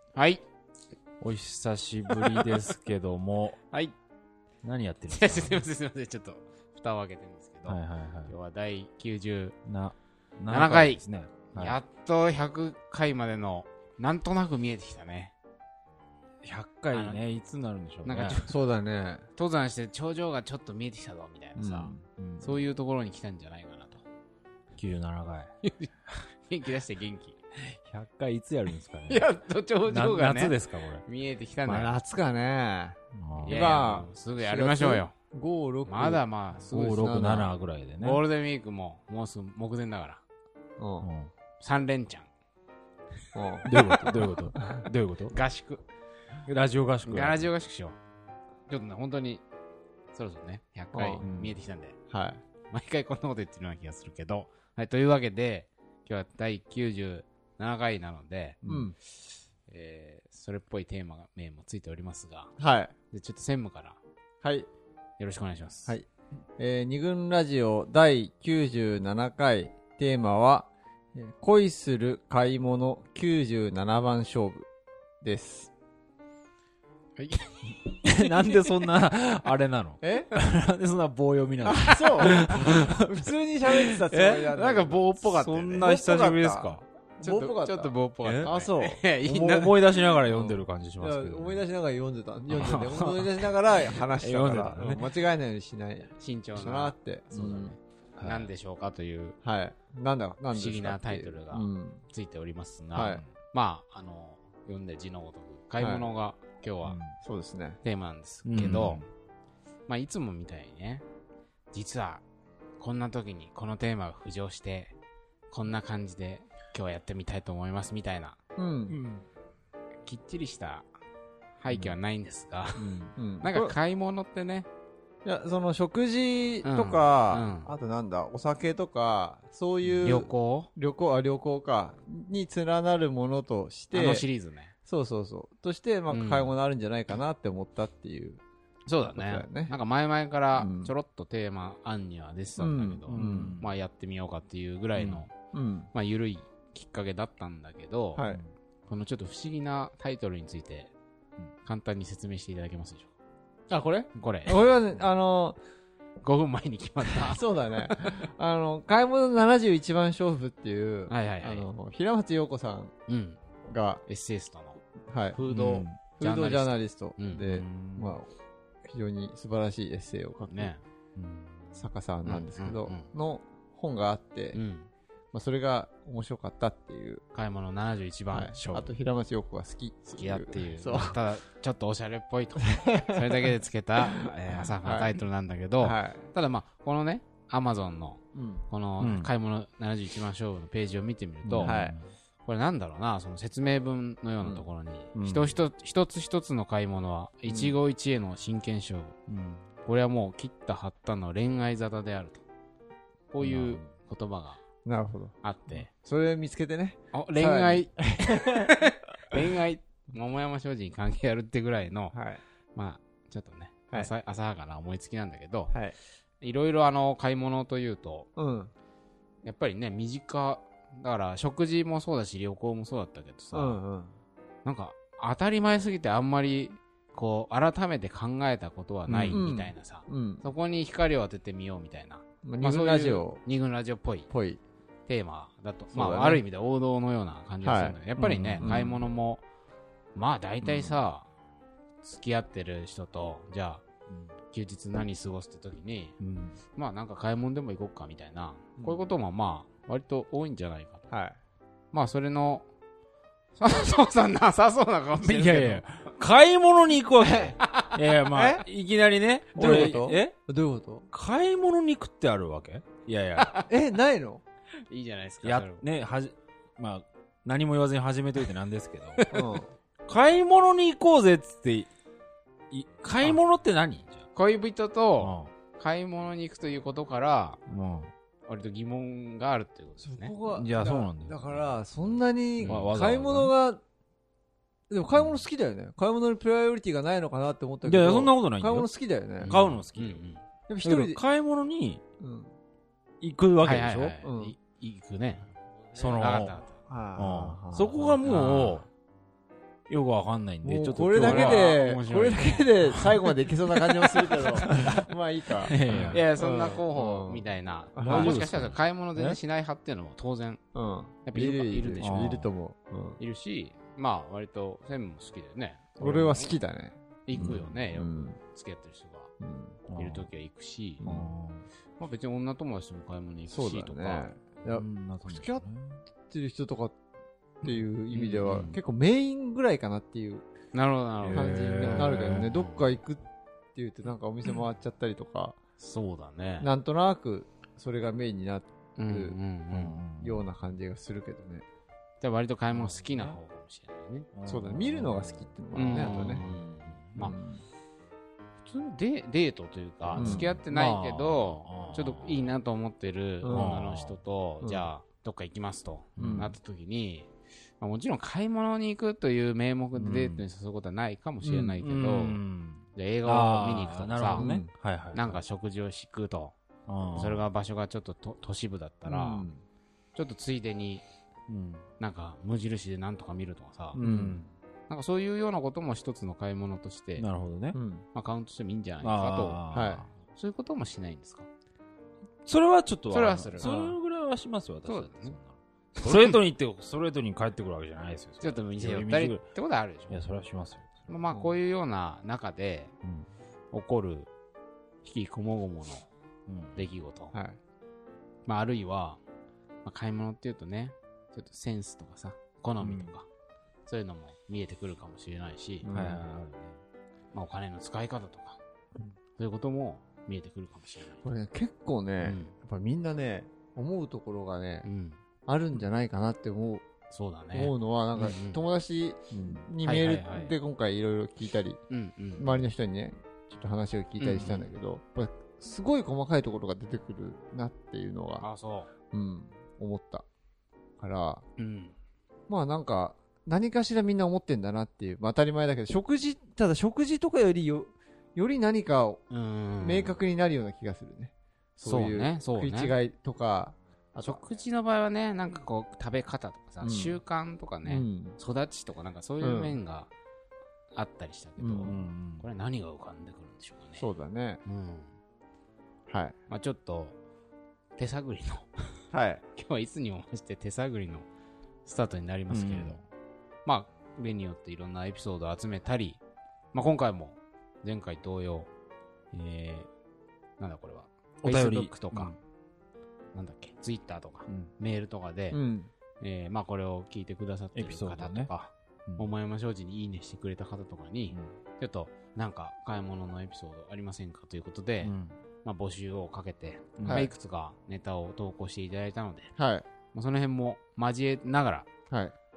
はい。お久しぶりですけど もはい。何やってるんすいまですせかん、すいません、すいません。ちょっと、蓋を開けてるんですけど、はいはいは今日は第90、いな7回ですねはいやっと100回までの、なんとなく見えてきたね。 100回ねいつになるんでしょうねなんかちょそうだね。登山して頂上がちょっと見えてきたぞ、みたいなさ、うんそういうところに来たんじゃないかなと。 97回元気出して元気。 100回いつやるんですかねやっと頂な上が夏ね、ですかこれ見えてきたんまだあよ。夏かいね。ややいいやや、ももうすぐやりましょうよ。 5、6。まだまあ、すぐです五六567ぐらいでねゴールデンウィークも、もうすぐ目前だから。うん。うん。うん3連チャン。どういうことどういうことどういう こと合宿。ラジオ合宿。ガラジオ合宿しよう。ちょっとね、本当に、そろそろね、100回うん見えてきたんで、はい。毎回こんなこと言ってるような気がするけど、 はい、というわけで、今日は第97回なので、 うん。えーそれっぽいテーマが、名もついておりますが、はい。でちょっと専務からはい。よろしくお願いします。はいえー、二軍ラジオ第97回テーマは、えー恋する買い物97番勝負です。 なんでそんな、あれなのえ なんでそんな棒読みなのそう 普通に喋ってたつもりなんだなんか棒っぽかったよそね。んな久しぶりですかちょっ棒っぽかと、ったちょっと棒っぽかった、えあ、 そう。いやいい思な。思い出しながら読んでる感じしますけど。思い出しながら読んでた。読んでて、 思い出しながら話したから、読んでた間違えないようにしない。慎重しなーなっ、て。そうだねうんなんでしょうかという、はい。なんだ、なんで不思議なタイトルがうん。ついておりますが、はいまあ、あの、読んで字のごとく、買い物が今日はそうですね。テーマなんですうんけど、まあ、いつもみたいにね、実は、こんな時にこのテーマが浮上して、こんな感じで今日はやってみたいと思いますみたいな、う。うんん。きっちりした背景はないんですが、うん。なんか買い物ってね、いや、その食事とうんかう、んあとなんだ、お酒とか、そういう。旅。行旅行、あ、旅行か。に連なるものとしあての、シリーズね。そうそうそう。として、まあ、うん買い物あるんじゃないかなって思ったっていう。そうだそうだよね。ねなんか前々からうんちょろっとテーマ案には出てたんだけど、うんうんまあやってみようかっていうぐらいの、うんうん。まあ緩いきっかけだったんだけど、はい。このちょっと不思議なタイトルについて、簡単に説明していただけますでしょあ、これうかこれ、俺はね、あの、 5分前に決ま った。そうだ ね。あの、買い物71番勝負っていう、はいはいはあい。の、平松陽子さんうん。が、エッセイストのはい。フード、うんフードジャーナリストうんで、うんまあ、非常に素晴らしいエッセイを書くね。作家さんなんですけど、うんうんうの本があって、うん。まあ、それが面白かったっていう、買い物71は番い勝負。あと平松陽子が好き好きだっていう。そう、はただ、ちょっとおしゃれっぽいと。 それだけでつけた、えー浅はかなタイトルなんだけど、いただまあ、このね、アマゾンの、うん、こうのん、買い物71番勝負のページを見てみるうと、んはいこれなんだろうな、その説明文のようなところに、うん一一つ一つ一つの買い物は、一期一会の真剣勝負。うんこれはもう切った貼ったの恋愛沙汰であると。こういう言葉がなるほどあって、それ見つけてねお恋愛、 恋愛、桃山商事に関係あるってぐらいの、はいまあ、ちょっとね、はい浅い浅はかな思いつきなんだけど、はいいろいろあの、買い物というと、うんやっぱりね、身近、だから食事もそうだし、旅行もそうだったけどさ、うんうんなんか当たり前すぎてあんまりこう改めて考えたことはないうんみたいなさ、うん、そこに光を当ててみようみたいな、まあ、まニあそうズいうラジオ二軍ラジオっぽいっぽい、テーマだとそうまだねあある意味で王道のような感じがするんだけど、やっぱりね、うんうん買い物もまあ大体さ、付き合ってる人とじゃあ休日何過ごすって時にうんまあなんか買い物でも行こうかみたいな、こういうこともまあ割と多いんじゃないかとはいまあそれの佐藤さんなさそうな顔してるいけやどいや、買い物に行くわ け。いやいや、まあ、いきなりね。どういうこと俺えどういうこ買い物に行くってあるわけい やいや、とえないのいいじゃないですかやそれも、ね、はじ、まあ、何も言わずに始めといてなんですけど。うん買い物に行こうぜっつって、い買い物って何じ恋人ゃとあ。買い物に行くということから、うん。うん割と疑問があるっていうことですね。こがいやそうなんだよだからそんなにまあわざわざ買い物がでも買い物好きだよね。買い物にプライオリティがないのかなって思ったいけど。や、そんなことないんだ買いよ物。好きだよね。買うの好きうんだうよ。んでも一一人人で。買い物にうん。行くわけでしょ、はいはいはいうんい行くね。そのわかったわかっうんそこがもう、よくわかんないんで、もちょうっとこれだけで今日は面、白いこれだけで最後までいけそうな感じもするけど、まあいいか。いやいやた。いやいや、そんな候補うんみたいな。うんまあはいもしかしたら買い物全然しない派っていうのも当然うん。やっぱいるかいるでしょいると思う。うんいるし、まあ割と専務も好きだよね。俺は好きだね。行くよね。うよん。く付き合ってる人がうんいるときは行くし、うんまあ別に女友達とも買い物に行そくうしだとねか。。いや付き合っやってる人とかっていう意味では、うん結構メインぐらいかなっていうなるほど、なるほど。感じになるけどね、へーどっか行くって言ってなんかお店回っちゃったりとか、そうだね。なんとなくそれがメインになるうんうんう。うんんような感じがするけどね、じゃあ割と買い物好きな方かもしれないね。そうだね見るのが好きっていうのうもあんるね、あとね、まあうん普通にデデートというか、うん付き合ってないけど、まあちょっといいなと思ってるうん女の人と、うんじゃあどっか行きますと、うんなった時に、まあ、もちろん買い物に行くという名目でデートに誘うことはないかもしれないけど、うんじゃあ映画あをー見に行くとなかるさほどね。はいはい。なんか食事をし食うと、うん、それが場所がちょっとと都市部だったら、ちょっとついでにうん、なんか無印でなんとか見るとかさ、うん。なんかそういうようなことも一つの買い物として、まなるほどねう。んあ、カウントしてもいいんじゃないあーかはいと、そういうこともしないんですかそれはちょっと、それはするそれぐらいはしますよ、私。そうだねんなのストレートに行って、ストレートに帰ってくるわけじゃないですよ。ちょっと店寄ったりってことはあるでしいょや、それはしますよ。まあまあこういうような中でうん。起こる引きこもごものうん出来事、はいまあ、あるいは、まあ、買い物っていうとねちょっとセンスとかさ好みとか、そういうのも見えてくるかもしれないし、うんはいはいはいまあ、お金の使い方とか、うんそういうことも見えてくるかもしれない。これね結構ね、うやっんぱみんなね思うところがね、うん、あるんじゃないかなって思う,、そうだね。思うのはなんかうんうん友達うんにはいメはいはいールで今回いろいろ聞いたり、うんうん、周りの人にねちょっと話を聞いたりしたんだけど、やっぱすごい細かいところが出てくるなっていうのあが、あ、そうん、思ったからう。うん。まあなんか何かしらみんな思ってんだなっていう、まあ、当たり前だけど食事ただ食事とかよりよより何かをうん。明確になるような気がするね、そういうね、そう食いね。違いとか、あと食事の場合はね、なんかこう、食べ方とかさ、うん習慣とかね、うん育ちとかなんかそういう面があったりしたけど、うんうんこれ何が浮かんでくるんでしょうかね。そうだねうん。はいまあちょっと、手探りの、 はい今日はいつにも増して手探りのスタートになりますけれど、うんまあ、例によっていろんなエピソードを集めたり、まあ今回も前回同様、えー、なんだこれは、お便り Facebook とか、なんだっけ、Twitter とか、うんメールとかで、うんえーまあこれを聞いてくださってるエピソ方とーか、ドねうん桃山商事にいいねしてくれた方とかに、ちょっとなんか買い物のエピソードありませんかということで、うんまあ、募集をかけて、うんまあはいいくつかネタを投稿していただいたので、はいまあ、その辺も交えながら、はい